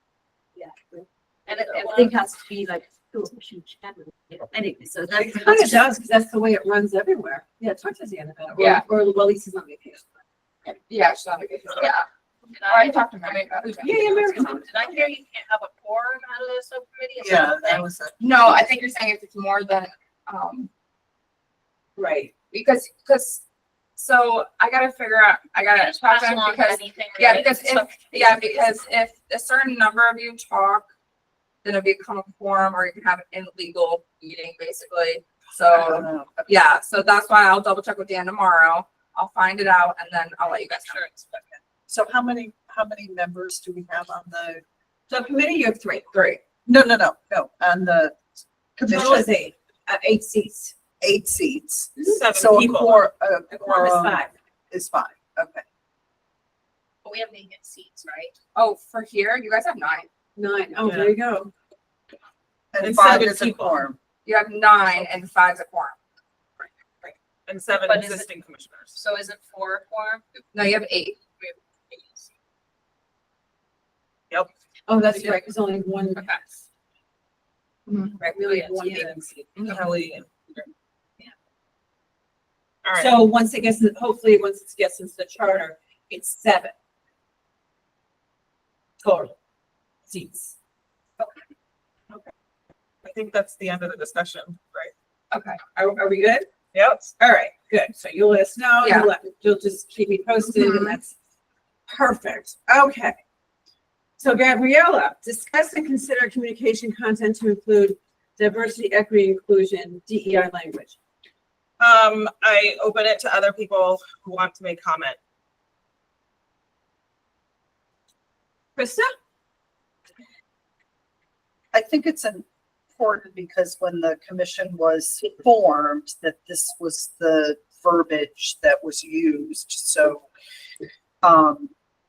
Yeah. And And it- it everything has to be like, two huge channel, anyway, so that's. It kind of does, because that's the way it runs everywhere. Yeah, talk to Deanna about it. or- Yeah. Or well, Lisa's on vacation. Yeah, she's on vacation. Yeah, Did All right, I, talk to Mary. about it. Yeah, yeah, Mary. did I hear you can't have a quorum out of the subcommittee? Is Yeah, a that thing? was it. No, I think you're saying if it's more than, um, Right. because, because, so I gotta figure out, I Can I gotta just talk pass to him along because anything yeah, related to because if- subcommittees? Yeah, because if a certain number of you talk, then it'll become a quorum or you can have an illegal meeting I basically. So, don't know. yeah, so that's why I'll double check with Dan tomorrow. I'll find it out and then I'll let you guys know. Sure, it's- So how many, how many members do we have on the, So committee, you have three. Three. no, no, no, no, on the Total is commission, eight, uh, eight seats. eight seats. Seven So a people. quor- a The quorum is quorum five. is five, okay. But we have vacant seats, right? Oh, for here, you guys have nine. Nine. Oh, there you go. And And five seven is a people. quorum. You have nine and five's a quorum. And seven But is it- existing commissioners. So is it four quorum? No, you have eight. Oh, that's right, because only one, Okay. Mm-hmm. right, we only have Yes, one yeah. vacancy. Kelly and Peter. All right, So once it gets, in- hopefully, once it gets into the charter, it's seven. Total seats. I think that's the end of the discussion, right? Okay. Are, are we good? Yep. All right, good. So you'll let us know, Yeah. you'll, let- you'll just keep me posted Mhm. and that's perfect. Okay. So Gabriella, discuss and consider communication content to include diversity, equity, inclusion, DEI language. Um, I open it to other people who want to make comment. Krista? I think it's important because when the commission was formed, that this was the verbiage that was used, so um,